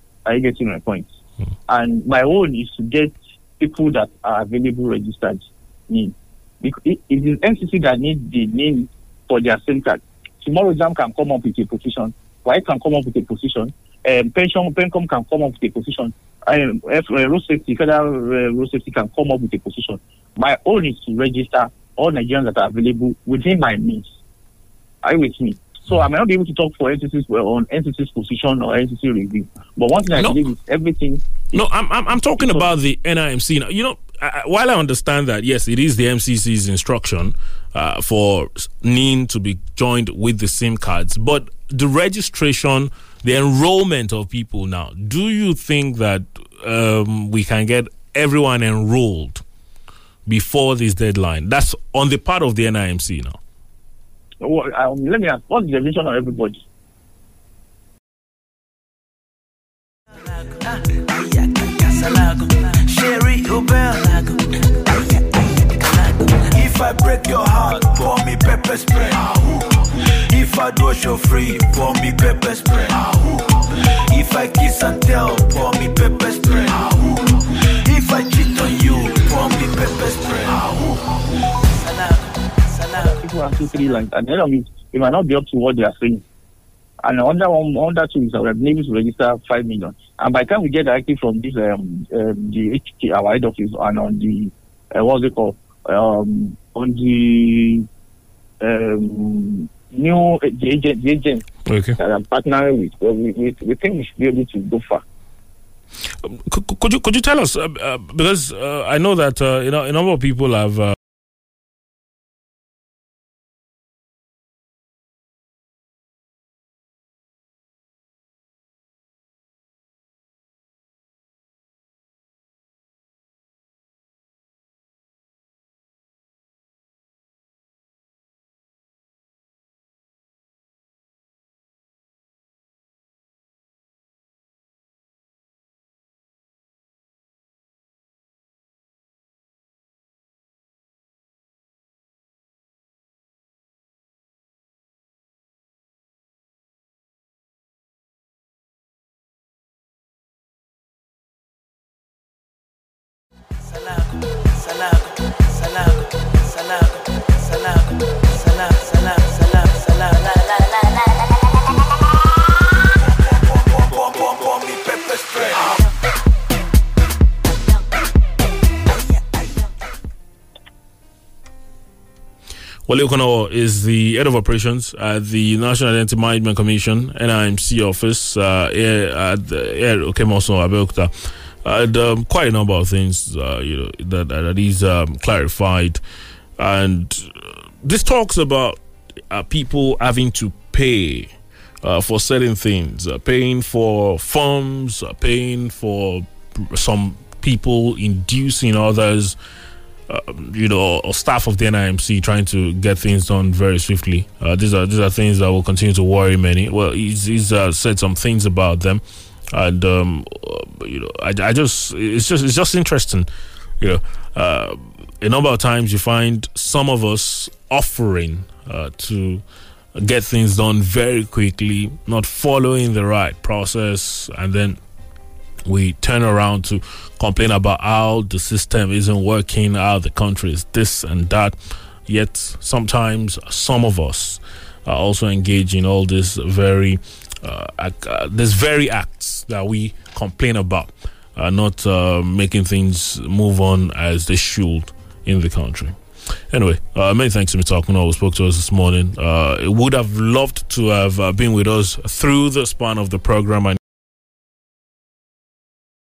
Are you getting my point? And my own is to get people that are available registered in. It, is NCC that need the name for their SIM card. Tomorrow, JAMB can come up with a position. Why can come up with a position? Um, pension, Pencom can come up with a position. Um, F, uh, road safety, federal uh, road safety can come up with a position. My own is to register all Nigerians that are available within my means. Are you with me? So I might not be able to talk for NCC's well on NCC's position or NCC review. But one thing I believe is everything. No, I'm I'm, I'm talking about the NIMC. Now, you know, I, I- while I understand that, yes, it is the NCC's instruction uh, for NIN to be joined with the SIM cards, but the registration, the enrollment of people now, do you think that um, we can get everyone enrolled before this deadline? That's on the part of the NIMC now. Well, um, let me ask, what's the definition of everybody? Sherry Obel. If I break your heart, pour me pepper spray. If I do show free, pour me pepper spray. If I kiss and tell, pour me pepper spray. If I cheat on you, pour me pepper spray. People three lines. And then of it, it might not be up to what they are saying. And under one, under two is our able to register five million. And by the time we get directly from this, um, um, the HK, our head office, and on the, uh, what's it called, um, on the um, new the agent, the agent Okay. that I'm partnering with. Well, we, we, we think we should be able to go far. Could, could you could you tell us uh, uh, because uh, I know that uh, you know a number of people have. Wale is the head of operations at the National Identity Management Commission (NIMC) office uh, here at here Okemoso, Abeokuta. And um, quite a number of things, uh, you know, that that is um, clarified, and uh, this talks about uh, people having to pay uh, for certain things, uh, paying for firms, uh, paying for some people inducing others um, you know, or staff of the NIMC trying to get things done very swiftly. Uh, these are these are things that will continue to worry many. Well, he's, he's uh, said some things about them, and um, uh, you know, I, I just it's just it's just interesting. You know, uh, a number of times you find some of us offering uh, to get things done very quickly, not following the right process, and then we turn around to complain about how the system isn't working, how the country is this and that. Yet sometimes some of us are also engaged in all these very uh, uh, this very acts that we complain about, uh, not uh, making things move on as they should in the country. Anyway, uh, many thanks to Mr. Akuno who spoke to us this morning. Uh, would have loved to have uh, been with us through the span of the program. I